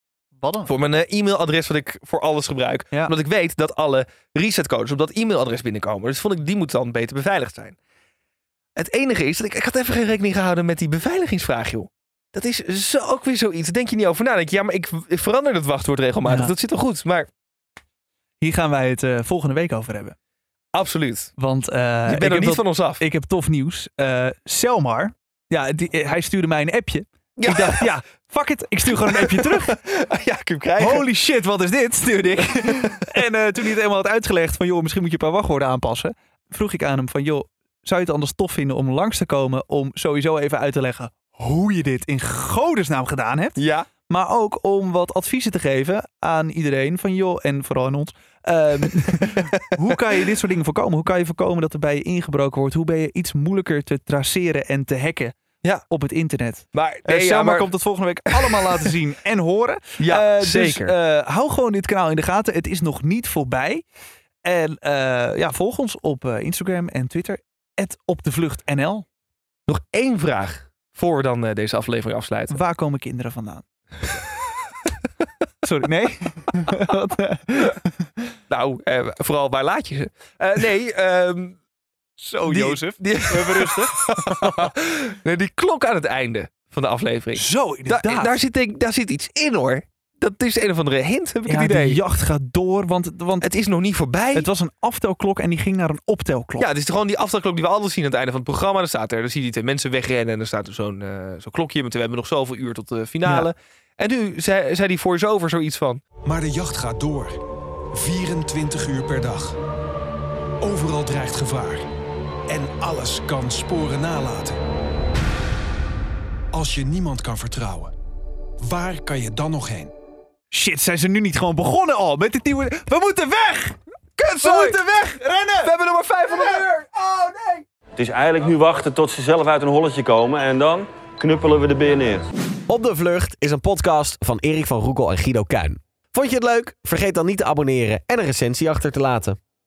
Voor mijn eh, e-mailadres wat ik voor alles gebruik. Ja. Omdat ik weet dat alle resetcodes op dat e-mailadres binnenkomen. Dus vond ik, die moet dan beter beveiligd zijn. Het enige is dat ik, ik had even geen rekening gehouden met die beveiligingsvraag, joh. Dat is zo, ook weer zoiets. Daar denk je niet over na. Dan denk je, ja, maar ik, ik verander het wachtwoord regelmatig. Ja. Dat zit wel goed. Maar Hier gaan wij het eh, volgende week over hebben. absoluut. Want eh, je ik bent er niet dat- van ons af. ik heb tof nieuws. Selmar, ja, die, hij stuurde mij een appje. Ja. Ik dacht, ja, fuck it. Ik stuur gewoon een appje terug. ja, ik hem krijgen. Holy shit, wat is dit? Stuurde ik. en eh, toen hij het eenmaal had uitgelegd van, joh, misschien moet je een paar wachtwoorden aanpassen. Vroeg ik aan hem van, joh, zou je het anders tof vinden om langs te komen om sowieso even uit te leggen hoe je dit in godesnaam gedaan hebt. Ja. Maar ook om wat adviezen te geven aan iedereen van joh, en vooral aan ons. Ehm, hoe kan je dit soort dingen voorkomen? Hoe kan je voorkomen dat er bij je ingebroken wordt? Hoe ben je iets moeilijker te traceren en te hacken Ja. op het internet? Maar, Eh nee, ja, Selma maar- komt het volgende week allemaal laten zien en horen. Ja, Eh, dus, zeker. eh, hou gewoon dit kanaal in de gaten. Het is nog niet voorbij. En ja, volg ons op Instagram en Twitter. op de vlucht NL. Nog één vraag voor we dan deze aflevering afsluiten. Waar komen kinderen vandaan? Sorry, nee? Wat? Nou, vooral waar laat je ze? Nee, ehm, Zo, die- Jozef. Die, Even rustig. nee, die klok aan het einde van de aflevering. Zo, Da- inderdaad. daar, zit, ik- daar zit iets in hoor. Dat is een of andere hint, heb ik ja, het idee. de jacht gaat door, want, want Het is nog niet voorbij. het was een aftelklok en die ging naar een optelklok. Ja, het is gewoon die aftelklok die we altijd zien aan het einde van het programma. Dan staat er, dan zie je die twee mensen wegrennen en dan staat er zo'n eh, zo'n klokje. Want we hebben nog zoveel uur tot de finale. En nu zei, zei die voice-over zoiets van... Maar de jacht gaat door. 24 uur per dag. Overal dreigt gevaar. En alles kan sporen nalaten. Als je niemand kan vertrouwen, waar kan je dan nog heen? Shit, zijn ze nu niet gewoon begonnen al met dit nieuwe... We moeten weg! We Kutzooi! moeten weg! Rennen! We hebben nog maar 500 uur! Oh nee! Het is eigenlijk nu wachten tot ze zelf uit een holletje komen en dan knuppelen we de beer neer. Op de Vlucht is een podcast van Erik van Roekel en Guido Kuin. Vond je het leuk? Vergeet dan niet te abonneren en een recensie achter te laten.